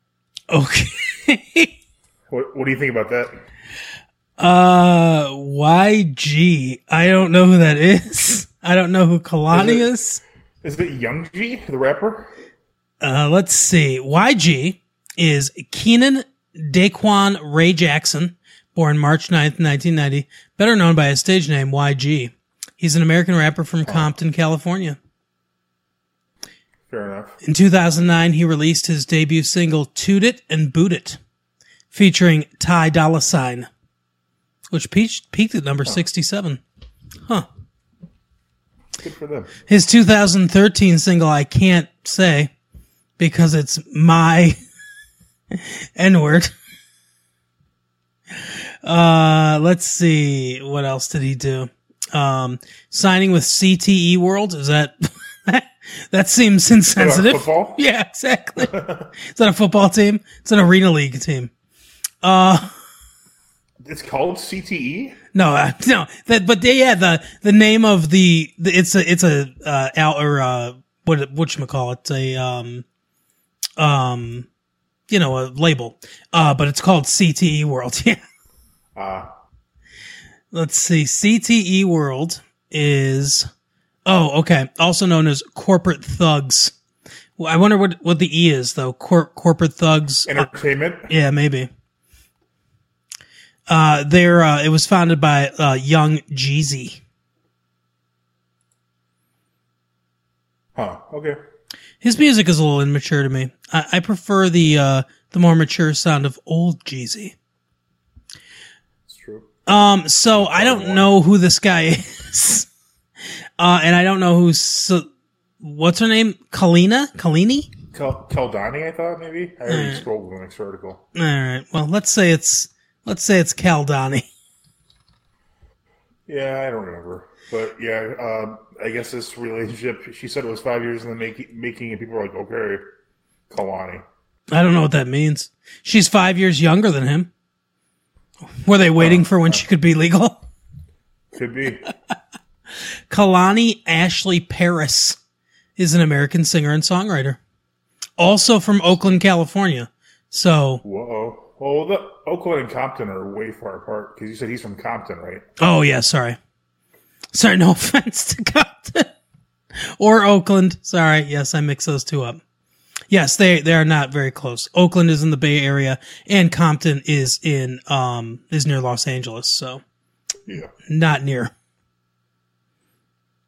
Okay. What, what do you think about that? Uh, YG. I don't know who that is. I don't know who Kalani is. Is it Young G, the rapper? Uh, let's see. YG is Keenon Daequan Ray Jackson, born March 9th, 1990, better known by his stage name YG. He's an American rapper from Compton, California. Fair enough. In 2009, he released his debut single Toot It and Boot It, featuring Ty Dolla Sign, which peaked, peaked at number 67. Huh. Good for them. His 2013 single, I Can't Say, because it's my N word. Uh, let's see. What else did he do? Um, signing with CTE World. Is that, that seems insensitive. football? Yeah, exactly. Is that a football team? It's an arena league team. Uh, it's called? CTE? No, uh, no, that, but they, yeah, the, the name of the, the it's a, it's a, uh, out, or, uh, what, whatchamacallit, it's a, um, um, you know, a label, uh, but it's called CTE World. Yeah. Ah, Let's see. CTE World is, oh, okay. Also known as corporate thugs. Well, I wonder what, what the E is though. Cor- corporate thugs. entertainment? Yeah, maybe. Uh, there, uh, it was founded by, uh, young Jeezy. Huh, okay. His music is a little immature to me. I, I prefer the, uh, the more mature sound of old Jeezy. It's true. Um, so I don't know who this guy is. Uh, and I don't know who's, so, what's her name? Kalina? Kalini? Kel- Keldani, I thought, maybe? I already scrolled to the next article. All right. Well, let's say it's, let's say it's Caldani. Yeah, I don't remember. But yeah, um, I guess this relationship, she said it was five years in the making, making and people were like, okay, Kalani. I don't know what that means. She's five years younger than him. Were they waiting for when she could be legal? Could be. Kehlani Ashley Parrish is an American singer and songwriter. Also from Oakland, California. So, Whoa. Well, the Oakland and Compton are way far apart because you said he's from Compton, right? oh yeah, sorry. Sorry, no offense to Compton or Oakland. Sorry. Yes, I mix those two up. Yes, they, they are not very close. Oakland is in the Bay Area and Compton is in, um, is near Los Angeles. So Yeah. not near.